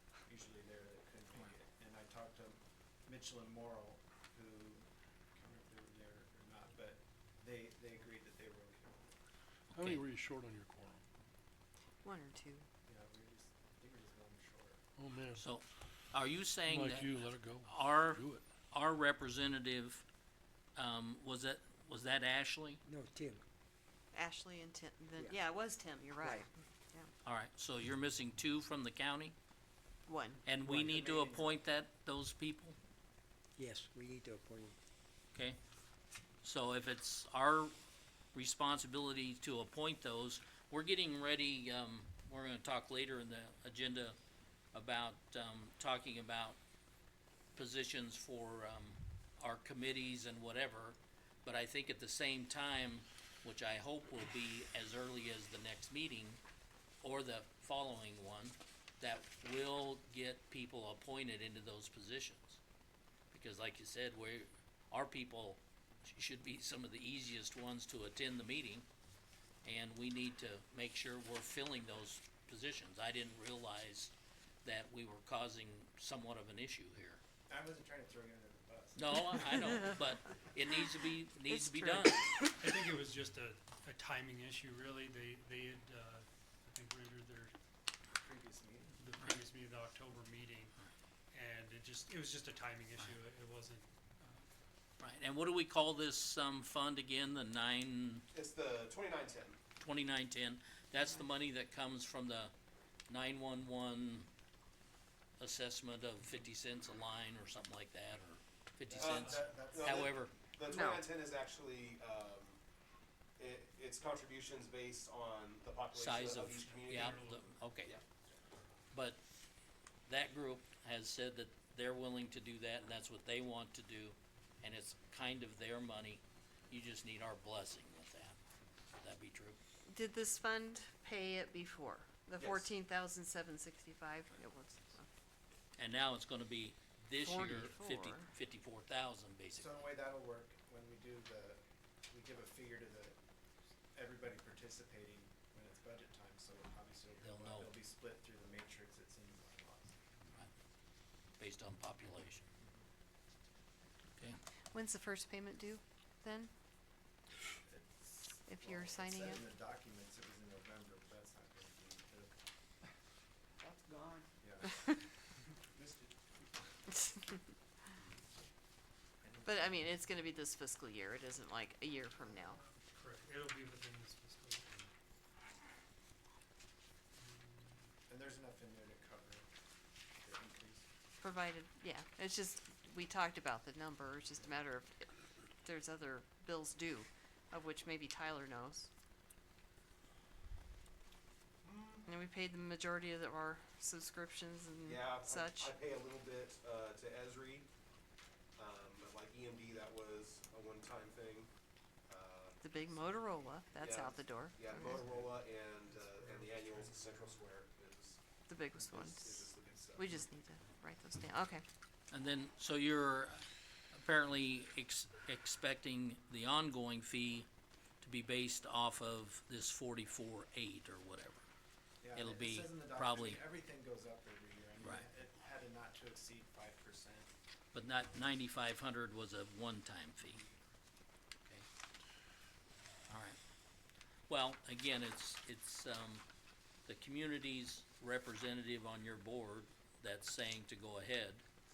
usually there that couldn't make it. And I talked to Mitchell and Morrow, who, I can't remember if they were there or not, but they, they agreed that they were okay. with it. How many Okay. were you short on your quorum? One or two. Yeah, we were just, I think we were just one short. Oh, man. So, are you saying I'm that Like you, let it go. our, Do it. our representative, um, was that, was that Ashley? No, Tim, Ashley and Tim, then, Yeah. yeah, it was Tim, you're right. Right. All right, so you're missing two from the county, One. and we Right. need to appoint that, those people? yes, we need to appoint him. Okay, so if it's our responsibility to appoint those, we're getting ready, um, we're gonna talk later in the agenda about, um, talking about positions for, um, our committees and whatever, but I think at the same time, which I hope will be as early as the next meeting or the following one, that will get people appointed into those positions because like you said, we, our people sh- should be some of the easiest ones to attend the meeting. And we need to make sure we're filling those positions. I didn't realize that we were causing somewhat of an issue here. I wasn't trying to throw you under the bus. No, I- I know, but it needs to be, needs It's to be true. done. I think it was just a, a timing issue, really. They, they had, uh, I think rendered their, Previous meeting. the previous meeting, the October meeting. And it just, it was just a timing issue. It it wasn't, Right, and what do we call this, um, fund again, the nine, It's the twenty-nine ten. twenty-nine ten? That's the money that comes from the nine-one-one assessment of fifty cents a line or something like that, or fifty Uh, cents. Uh, However, The No. twenty-nine ten is actually, um, it, it's contributions based on the size population of, of each community. yeah, the- okay. But that group has said that they're willing to do that, and that's what they want to do, and it's kind of their money. You just need our blessing with that. Would that be true? Did this fund pay it before? The Yes. fourteen thousand seven sixty-five? It was. And now it's gonna be this year, fifty, 44. fifty-four thousand, So basically. the way that'll work, when we do the, we give a figure to the, everybody participating when it's budget time, so obviously it'll, go up. They'll know. it'll be split through the matrix, it seems like a lot. based on population. Okay, When's the first payment due then? It's- If well, you're it signing said it? in the documents, it was in November, but that's not gonna be until, That's gone. yeah. Missed it. But I mean, it's gonna be this fiscal year. It isn't like a year from now. correct. It'll be within this fiscal year. And there's enough in there to cover the increase. Provided, yeah, it's just, we talked about the number. It's just a matter of, if there's other bills due, of which maybe Tyler knows. And we paid the majority of our subscriptions and Mm. Yeah, I- such. I pay a little bit, uh, to Esri, um, but like EMD, that was a one-time thing. Uh, The big Motorola, that's Yeah. out the door. Mm, yeah, Okay. Motorola and, uh, and the annuals at Central Square is, The biggest is, is ones. just the big stuff. We just need to write those down. Okay. and then, so you're apparently ex- expecting the ongoing fee to be based off of this forty-four eight or whatever. Yeah, It'll it- it be says in the document, probably- Everything goes up every year, I mean, Right. it had a not to exceed five percent. But not, ninety-five hundred was a one-time fee. Okay. All right. Well, again, it's, it's, um, the community's representative on your board that's saying to go ahead.